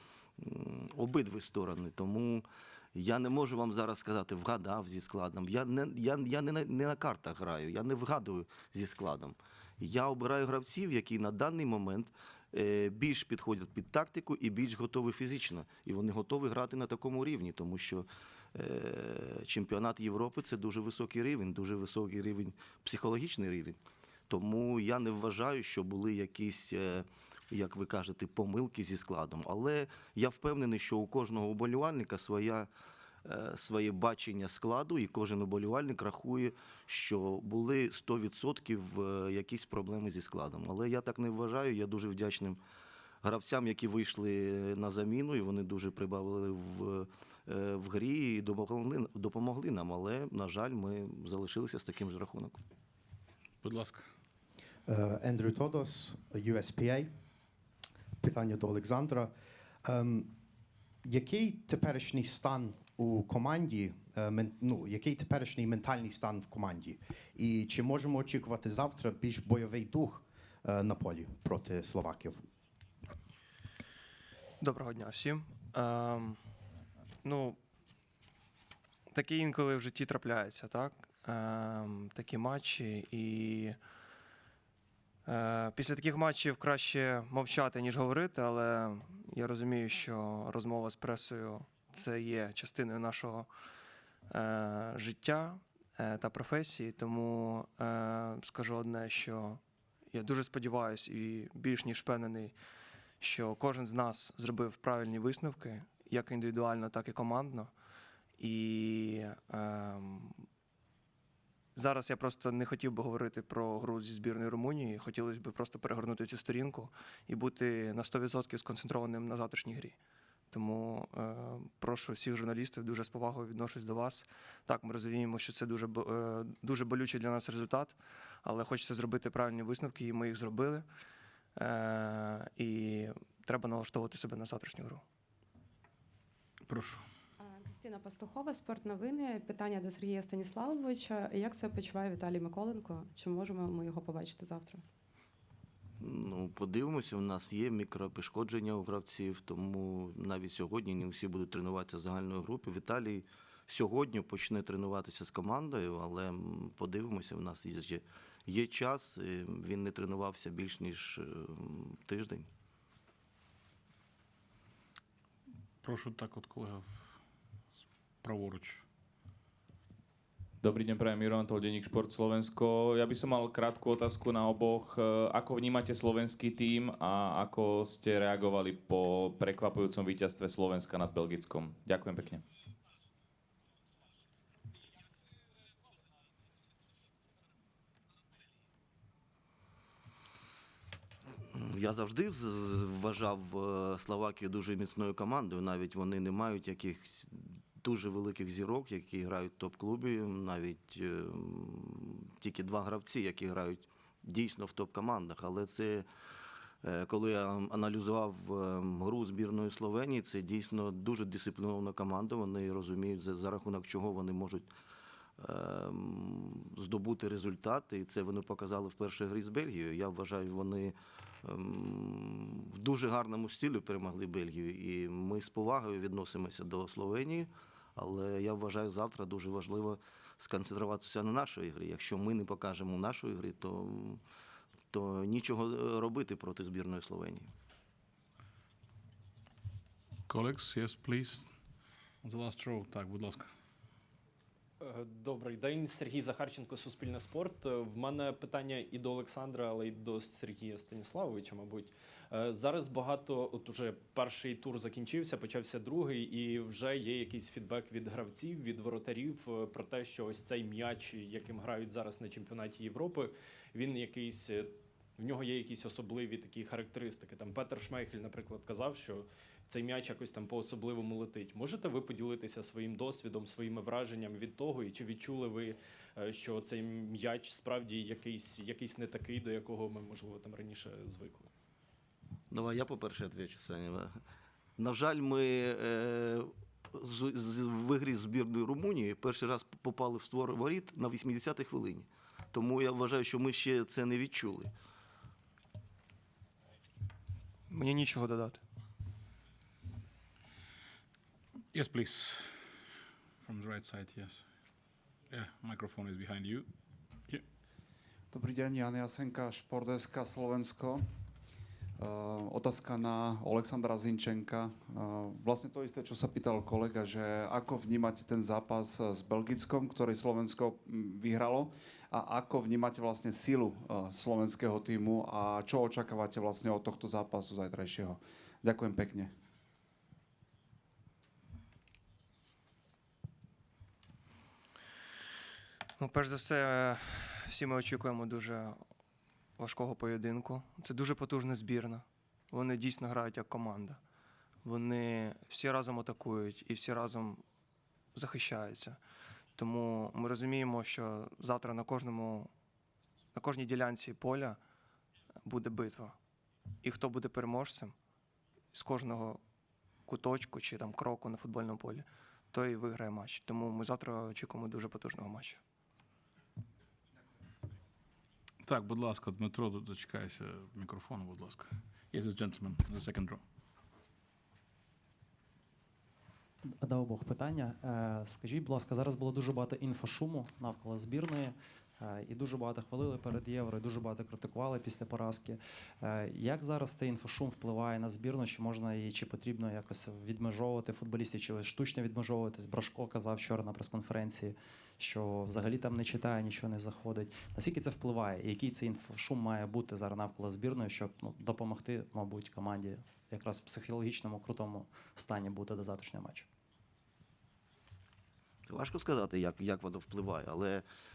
обидві сторони. Тому я не можу вам зараз сказати, вгадав зі складом. Я не, я, я не, на, не на картах граю, я не вгадую зі складом. Я обираю гравців, які на даний момент більш підходять під тактику і більш готові фізично. І вони готові грати на такому рівні, тому що е, чемпіонат Європи це дуже високий рівень, дуже високий рівень, психологічний рівень. Тому я не вважаю, що були якісь, е, як ви кажете, помилки зі складом. Але я впевнений, що у кожного уболівальника своя. Е, Своє бачення складу, і кожен уболівальник рахує, що були 100% е, якісь проблеми зі складом. Але я так не вважаю. Я дуже вдячним гравцям, які вийшли на заміну, і вони дуже прибавили в, е, в грі і допомогли, допомогли нам. Але, на жаль, ми залишилися з таким ж рахунком. Будь ласка. Ендрю Тодос, USPA. Питання до Олександра. Який теперішній стан у команді, е, ну, який теперішній ментальний стан в команді? І чи можемо очікувати завтра більш бойовий дух е, на полі проти словаків? Доброго дня всім. Ем, ну, таке інколи в житті трапляється, так? Ем, такі матчі. І е, після таких матчів краще мовчати, ніж говорити, але я розумію, що розмова з пресою це є частиною нашого е, життя е, та професії. Тому е, скажу одне, що я дуже сподіваюся і більш ніж впевнений, що кожен з нас зробив правильні висновки, як індивідуально, так і командно. І ем, зараз я просто не хотів би говорити про гру зі збірною Румунії. Хотілося б просто перегорнути цю сторінку і бути на 100% сконцентрованим на завтрашній грі. Тому е, прошу всіх журналістів, дуже з повагою відношусь до вас. Так, ми розуміємо, що це дуже, е, дуже болючий для нас результат, але хочеться зробити правильні висновки, і ми їх зробили. Е, і треба налаштовувати себе на завтрашню гру. Прошу. А, Кристина Пастухова, спортновини. Питання до Сергія Станіславовича. Як себе почуває Віталій Миколенко? Чи можемо ми його побачити завтра? Ну, подивимося, у нас є мікропошкодження у гравців, тому навіть сьогодні не всі будуть тренуватися з загальної групи. Віталій сьогодні почне тренуватися з командою, але подивимося, у нас є є час. Він не тренувався більш ніж е, тиждень. Прошу так от колега pravorúč. Dobrý deň, prajem Miro Antol, Deník Šport Slovensko. Ja by som mal krátku otázku na oboch. E, ako vnímate slovenský tím a ako ste reagovali po prekvapujúcom víťazstve Slovenska nad Belgickom? Ďakujem pekne. Я завжди вважав Словакію дуже міцною командою, навіть вони не мають якихось дуже великих зірок, які грають в топ-клубі. Навіть е, тільки два гравці, які грають дійсно в топ-командах. Але це е, коли я аналізував е, гру збірної Словенії, це дійсно дуже дисциплінована команда. Вони розуміють, за, за рахунок чого вони можуть ем, здобути результати, і це вони показали в першій грі з Бельгією. Я вважаю, вони ем, в дуже гарному стилі перемогли Бельгію. І ми з повагою відносимося до Словенії. Але я вважаю, завтра дуже важливо сконцентруватися на нашій грі. Якщо ми не покажемо нашої гри, то, то нічого е, робити проти збірної Словенії. Колекс, yes, please. On the last row. Так, будь ласка. Е, Добрий день, Сергій Захарченко, Суспільне спорт. Е, В мене питання і до Олександра, але й до Сергія Станіславовича, мабуть. Е, Зараз багато, от уже перший тур закінчився, почався другий, і вже є якийсь фідбек від гравців, від воротарів про те, що ось цей м'яч, яким грають зараз на чемпіонаті Європи, він якийсь. В нього є якісь особливі такі характеристики. Там Петер Шмейхель, наприклад, казав, що цей м'яч якось там по-особливому летить. Можете ви поділитися своїм досвідом, своїми враженнями від того, і чи відчули ви, е, що цей м'яч справді якийсь, якийсь не такий, до якого ми, можливо, там раніше звикли? Давай я по-перше відвічу, Саня. На жаль, ми е, з, з, в ігрі з Румунії перший раз попали в створ воріт на 80-й хвилині. Тому я вважаю, що ми ще це не відчули. Мені нічого додати. Yes, please. From the right side, yes. Yeah, microphone is behind you. Yeah. Dobrý deň, Jan Jasenka, Športeska Slovensko. Uh, otázka na Alexandra Zinčenka. Uh, vlastne to isté, čo sa pýtal kolega, že ako vnímate ten zápas eh, s Belgickom, ktorý Slovensko mm, vyhralo a ako vnímate vlastne silu uh, slovenského týmu a čo očakávate vlastne od tohto zápasu zajtrajšieho. Ďakujem pekne. Ну, перш за все, всі ми очікуємо дуже важкого поєдинку. Це дуже потужна збірна. Вони дійсно грають як команда. Вони всі разом атакують і всі разом захищаються. Тому ми розуміємо, що завтра на кожному, на кожній ділянці поля буде битва. І хто буде переможцем з кожного куточку чи там кроку на футбольному полі, той виграє матч. Тому ми завтра очікуємо дуже потужного матчу. Так, будь ласка, Дмитро, дочекайся мікрофону, будь ласка. Yes, gentleman, the second row. Дав Бог питання. Е, Скажіть, будь ласка, зараз було дуже багато інфошуму навколо збірної, і дуже багато хвалили перед євро, і дуже багато критикували після поразки. Е, Як зараз цей інфошум впливає на збірну? Чи можна її, чи потрібно якось відмежовувати футболістів, чи штучно відмежовувати? Брашко казав вчора на прес-конференції, що взагалі там не читає, нічого не заходить. Наскільки це впливає? І який цей інфошум має бути зараз навколо збірної, щоб ну, допомогти, мабуть, команді якраз в психологічному крутому стані бути до завтрашнього матчу? Важко сказати, як, як воно впливає, але